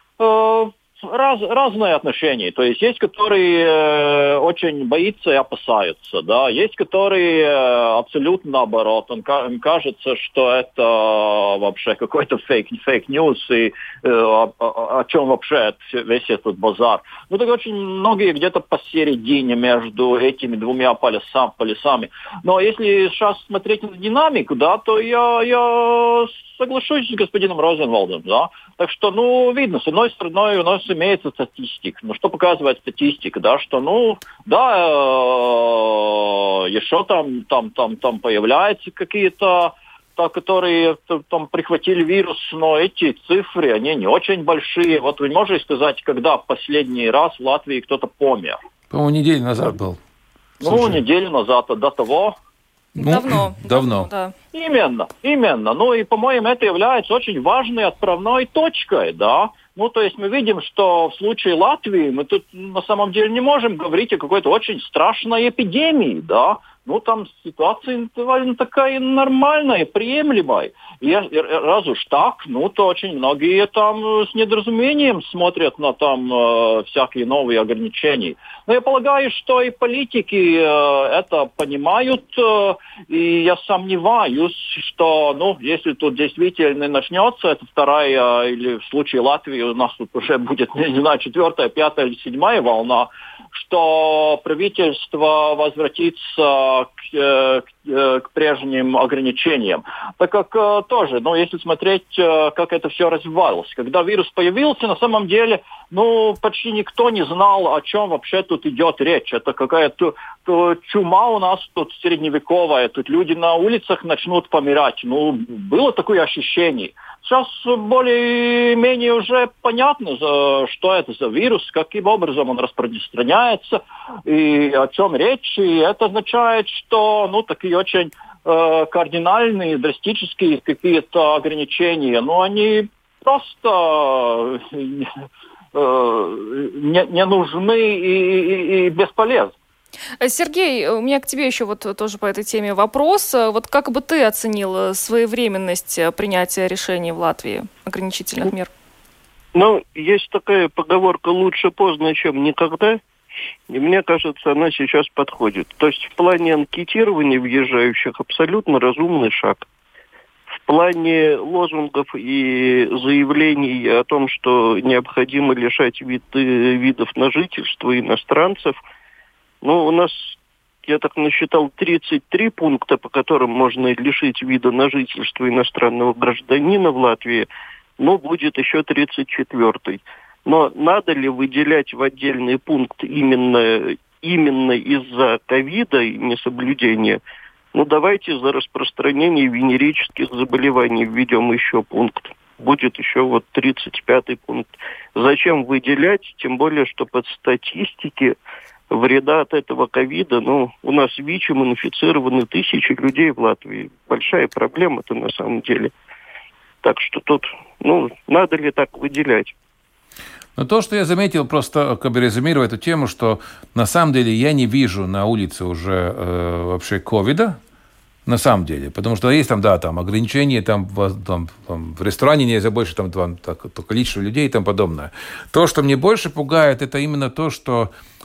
раз, разные отношения. То есть есть, которые э, очень боятся и опасаются, да, есть, которые э, абсолютно наоборот. Он, им кажется, что это вообще какой-то фейк, фейк ньюс и э, о, о, о чем вообще весь этот базар. Ну так очень многие где-то посередине между этими двумя полюсам, полюсами. Но если сейчас смотреть на динамику, да, то я, я соглашусь с господином Розенвалдом, да. Так что, ну, видно, с одной стороны, у нас имеется статистика. Ну, что показывает статистика, да, что, ну, да, э, еще там, там, там, там появляются какие-то та, которые там прихватили вирус, но эти цифры, они не очень большие. Вот вы можете сказать, когда последний раз в Латвии кто-то помер? По-моему, неделю назад был. Ну, неделю назад, а до того ну, давно. Давно. Да. Именно, именно. Ну и, по-моему, это является очень важной отправной точкой, да. Ну, то есть мы видим, что в случае Латвии мы тут на самом деле не можем говорить о какой-то очень страшной эпидемии, да ну, там ситуация довольно такая нормальная, приемлемая. И раз уж так, ну, то очень многие там с недоразумением смотрят на там э, всякие новые ограничения. Но я полагаю, что и политики э, это понимают, э, и я сомневаюсь, что, ну, если тут действительно начнется эта вторая, или в случае Латвии у нас тут уже будет, не знаю, четвертая, пятая или седьмая волна, что правительство возвратится к, э, к, э, к прежним ограничениям. Так как э, тоже, ну, если смотреть, как это все развивалось. Когда вирус появился, на самом деле, ну, почти никто не знал, о чем вообще тут идет речь. Это какая-то чума у нас тут средневековая, тут люди на улицах начнут помирать. Ну, было такое ощущение. Сейчас более-менее уже понятно, что это за вирус, каким образом он распространяется и о чем речь. И это означает, что ну, такие очень э, кардинальные, драстические какие-то ограничения, ну, они просто э, не, не нужны и, и, и бесполезны. Э, Сергей, у меня к тебе еще вот тоже по этой теме вопрос. Э, вот как бы ты оценил э, своевременность принятия решений в Латвии ограничительных мер? Ну, есть такая поговорка «лучше поздно, чем никогда». И мне кажется, она сейчас подходит. То есть в плане анкетирования въезжающих абсолютно разумный шаг. В В плане лозунгов и заявлений о том, что необходимо лишать вид, видов на жительство иностранцев, ну, у нас, я так насчитал, 33 пункта, по которым можно лишить вида на жительство иностранного гражданина в Латвии, но будет еще 34-й. Но надо ли выделять в отдельный пункт именно, именно из-за ковида и несоблюдения? Ну, давайте за распространение венерических заболеваний введем еще пункт. Будет еще вот 35-й пункт. Зачем выделять? Тем более, что под статистики вреда от этого ковида, ну, у нас ВИЧем инфицированы тысячи людей в Латвии. Большая проблема-то на самом деле. Так что тут, ну, надо ли так выделять? Но то, что я заметил, просто как бы резюмирую эту тему, что на самом деле я не вижу на улице уже э, вообще ковида, на самом деле. Потому что есть там, да, там ограничения, там, там, там в ресторане нельзя больше, там, там так, то количество людей и тому подобное. То, что мне больше пугает, это именно то, что